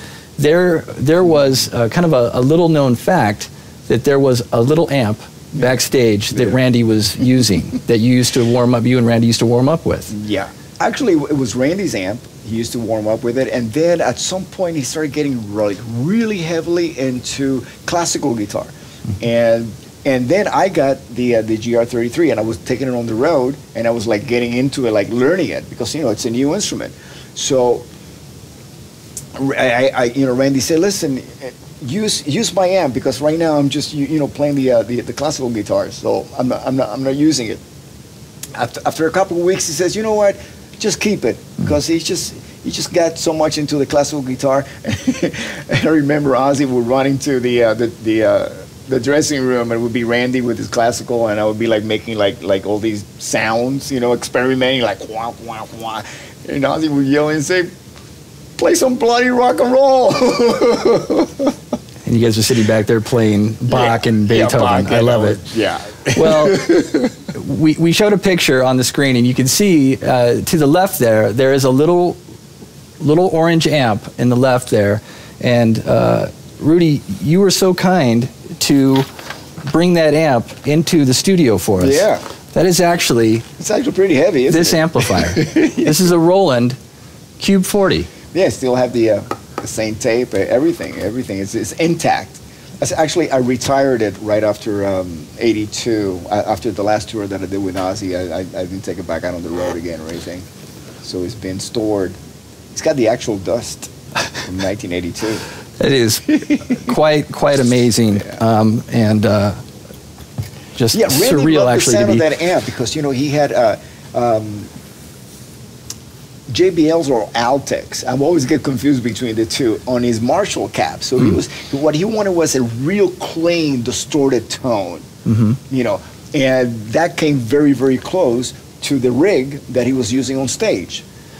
there, there was uh, kind of a, a, little known fact that there was a little amp backstage that yeah. Randy was using that you used to warm up, you and Randy used to warm up with. Yeah. Actually, it was Randy's amp. He used to warm up with it, and then at some point he started getting really, really heavily into classical guitar, mm-hmm. and and then I got the uh, the GR33, and I was taking it on the road, and I was like getting into it, like learning it because you know it's a new instrument. So I, I you know Randy said, listen, use use my amp because right now I'm just you, you know playing the, uh, the the classical guitar, so I'm not I'm not I'm not using it. After after a couple of weeks, he says, you know what, just keep it because he just he just got so much into the classical guitar. and I remember Ozzy would run into the uh, the the uh, the dressing room and it would be Randy with his classical and I would be like making like like all these sounds, you know, experimenting like wah wah wah. And Ozzy would yell and say, Play some bloody rock and roll. and you guys are sitting back there playing Bach yeah. and Beethoven. Yeah, Bach, I, love it. Yeah. well, we, we showed a picture on the screen, and you can see uh, to the left there, there is a little little orange amp in the left there. And uh, Rudy, you were so kind to bring that amp into the studio for us. Yeah. That is actually. It's actually pretty heavy, This it? amplifier. This is a Roland Cube 40. Yeah, still have the, uh, the same tape, everything, everything. It's, it's intact. Actually, I retired it right after um, 82, uh, after the last tour that I did with Ozzy. I, I, I, didn't take it back out on the road again or anything. So it's been stored. It's got the actual dust from 1982. It is quite quite amazing, yeah. um, and uh, just yeah, really surreal. actually, the sound of that amp because you know he had uh, um, JBLs or Altecs. I always get confused between the two on his Marshall cab. So mm. he was what he wanted was a real clean, distorted tone. Mm-hmm. You know, and that came very very close to the rig that he was using on stage.